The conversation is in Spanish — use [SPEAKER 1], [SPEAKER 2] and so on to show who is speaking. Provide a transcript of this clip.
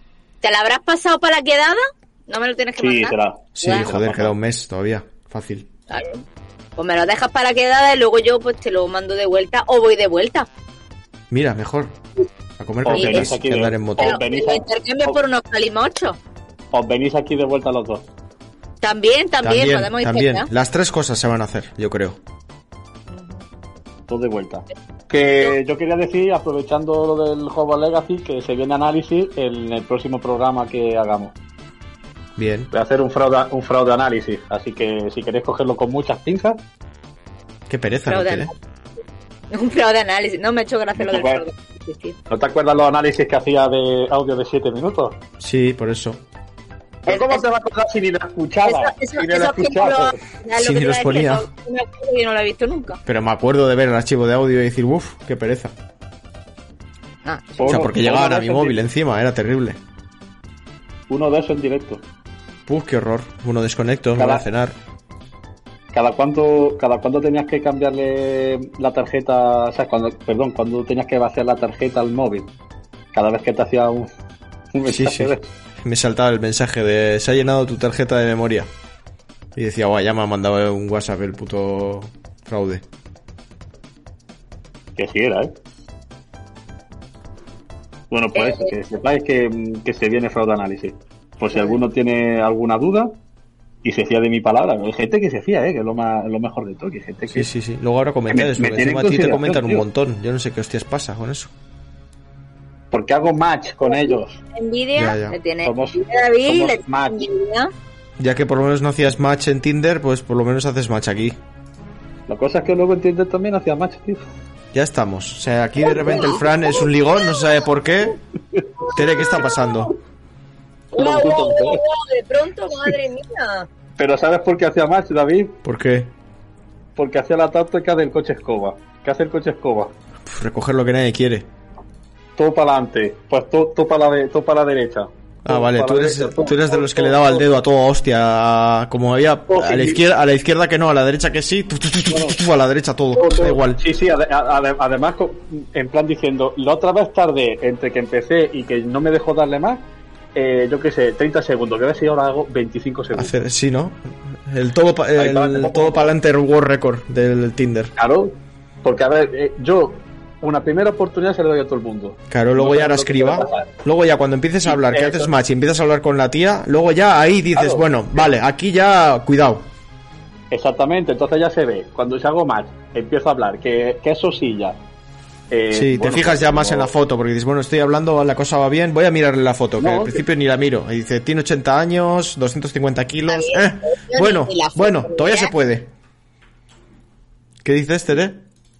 [SPEAKER 1] ¿te la habrás pasado para la quedada? No me lo tienes que
[SPEAKER 2] Sí,
[SPEAKER 1] mandar.
[SPEAKER 2] te la.
[SPEAKER 3] Sí,
[SPEAKER 1] Bueno.
[SPEAKER 3] joder, queda un mes todavía. Fácil.
[SPEAKER 1] Claro. Pues me lo dejas para la quedada y luego yo pues te lo mando de vuelta o voy de vuelta.
[SPEAKER 3] Mira, mejor. A comer
[SPEAKER 2] Os
[SPEAKER 3] papitas
[SPEAKER 2] venís aquí
[SPEAKER 3] que
[SPEAKER 2] de-
[SPEAKER 3] andar en moto.
[SPEAKER 1] Pero
[SPEAKER 2] Oh, venís
[SPEAKER 1] me
[SPEAKER 2] a-
[SPEAKER 1] intercambio por unos calimochos.
[SPEAKER 2] Os venís aquí de vuelta los dos.
[SPEAKER 1] También, también,
[SPEAKER 3] También,
[SPEAKER 1] podemos ir
[SPEAKER 3] también.
[SPEAKER 1] para allá.
[SPEAKER 3] Las tres cosas se van a hacer, yo creo.
[SPEAKER 2] Dos de vuelta. Que yo quería decir, aprovechando lo del Hogwarts Legacy, que se viene análisis en el próximo programa que hagamos.
[SPEAKER 3] Bien.
[SPEAKER 2] Voy a hacer un fraude, un fraude análisis, así que si queréis cogerlo con muchas pinzas,
[SPEAKER 3] Qué pereza, ¿no
[SPEAKER 1] Fraude Un fraude análisis. No me ha hecho gracia lo del tío.
[SPEAKER 2] ¿no te acuerdas los análisis que hacía de audio de 7 minutos?
[SPEAKER 3] Sí, por eso.
[SPEAKER 2] ¿Pero ¿Cómo te vas a acordar si ni lo escuchaba?
[SPEAKER 1] Eso, eso,
[SPEAKER 2] si ni
[SPEAKER 1] no
[SPEAKER 2] escuchaba?
[SPEAKER 1] lo,
[SPEAKER 3] Si ni los ponía.
[SPEAKER 1] no yo lo he visto nunca.
[SPEAKER 3] Pero me acuerdo de ver el archivo de audio y decir, uff, qué pereza.
[SPEAKER 1] Ah,
[SPEAKER 3] O sea, porque
[SPEAKER 2] Uno-
[SPEAKER 3] llegaban
[SPEAKER 2] uno
[SPEAKER 3] a
[SPEAKER 2] de
[SPEAKER 3] mi móvil
[SPEAKER 2] en-
[SPEAKER 3] encima, era terrible.
[SPEAKER 2] Uno de esos en directo.
[SPEAKER 3] Uf, qué horror. Uno desconecto, me voy a cenar.
[SPEAKER 2] ¿Cada cuánto, cada cuánto tenías que cambiarle la tarjeta? O sea, cuando, perdón, cuando tenías que vaciar la tarjeta al móvil. Cada vez que te hacía un, mensaje
[SPEAKER 3] sí.
[SPEAKER 2] de-
[SPEAKER 3] Me saltaba el mensaje de se ha llenado tu tarjeta de memoria. Y decía, guay, ya me ha mandado un WhatsApp el puto fraude.
[SPEAKER 2] Que sí era, ¿eh? Bueno, pues eso, que sepáis que, que se viene fraude análisis. Por si alguno tiene alguna duda y se fía de mi palabra. Hay gente que se fía, ¿eh? Que es lo, más, lo mejor de todo. Que gente que...
[SPEAKER 3] Sí, sí, sí. Luego ahora comentarios,
[SPEAKER 2] Me- me
[SPEAKER 3] encima a ti te comentan un
[SPEAKER 2] tío.
[SPEAKER 3] montón. Yo no sé qué hostias pasa con eso.
[SPEAKER 2] Porque hago match con ellos.
[SPEAKER 1] envidia,
[SPEAKER 3] Ya, ya.
[SPEAKER 1] le tiene
[SPEAKER 2] Somos-
[SPEAKER 1] David,
[SPEAKER 2] somos
[SPEAKER 1] le tiene
[SPEAKER 2] match.
[SPEAKER 1] envidia.
[SPEAKER 3] Ya que por lo menos no hacías match en Tinder, pues por lo menos haces match aquí.
[SPEAKER 2] La cosa es que luego en Tinder también hacía match, tío.
[SPEAKER 3] Ya estamos. O sea, aquí de repente el Fran es un ligón, no se sabe por qué. Tere, ¿qué está pasando?
[SPEAKER 1] De pronto, madre mía.
[SPEAKER 2] Pero ¿sabes por qué hacía match, David?
[SPEAKER 3] ¿Por qué?
[SPEAKER 2] Porque hacía la táctica del coche escoba. ¿Qué hace el coche escoba?
[SPEAKER 3] Recoger lo que nadie quiere.
[SPEAKER 2] Todo para adelante, pues todo, todo para la de- todo para la derecha.
[SPEAKER 3] Ah,
[SPEAKER 2] Todo
[SPEAKER 3] vale, tú eres,
[SPEAKER 2] derecha,
[SPEAKER 3] tú eres de los que le daba el dedo a toda hostia. a- Como había
[SPEAKER 2] Oh,
[SPEAKER 3] a
[SPEAKER 2] sí,
[SPEAKER 3] la izquierda, a la izquierda que no, a la derecha que sí, tu, tu, tu, tu, tu, tu, a la derecha todo.
[SPEAKER 2] Todo, todo.
[SPEAKER 3] Da igual.
[SPEAKER 2] Sí, sí, ade- ade- además, en plan diciendo, la otra vez tardé entre que empecé y que no me dejó darle más, eh, yo qué sé, 30 segundos, que a ver si ahora hago 25 segundos.
[SPEAKER 3] Hacer, sí, ¿no? El todo, pa- el todo para adelante World Record del Tinder.
[SPEAKER 2] Claro, porque a ver, eh, yo una primera oportunidad se la doy a todo el mundo.
[SPEAKER 3] Claro, luego
[SPEAKER 2] No
[SPEAKER 3] ya
[SPEAKER 2] sé
[SPEAKER 3] harás
[SPEAKER 2] lo que puede
[SPEAKER 3] criba.
[SPEAKER 2] pasar.
[SPEAKER 3] Luego ya cuando empieces a hablar, que haces match y empiezas a hablar con la tía, luego ya ahí dices,
[SPEAKER 2] Claro.
[SPEAKER 3] bueno, vale, aquí ya, cuidado.
[SPEAKER 2] Exactamente, entonces ya se ve, cuando se hago match, empiezo a hablar, que, que eso sí ya. Eh,
[SPEAKER 3] Sí, te fijas ya más en la foto, porque dices, bueno, estoy hablando, la cosa va bien, voy a mirarle la foto, que
[SPEAKER 2] No,
[SPEAKER 3] al
[SPEAKER 2] que-
[SPEAKER 3] principio ni la miro. Y dice, tiene 80 años, 250 kilos. Eh, bueno,
[SPEAKER 1] foto
[SPEAKER 3] bueno, todavía
[SPEAKER 1] mira.
[SPEAKER 3] se puede. ¿Qué dices, Tere?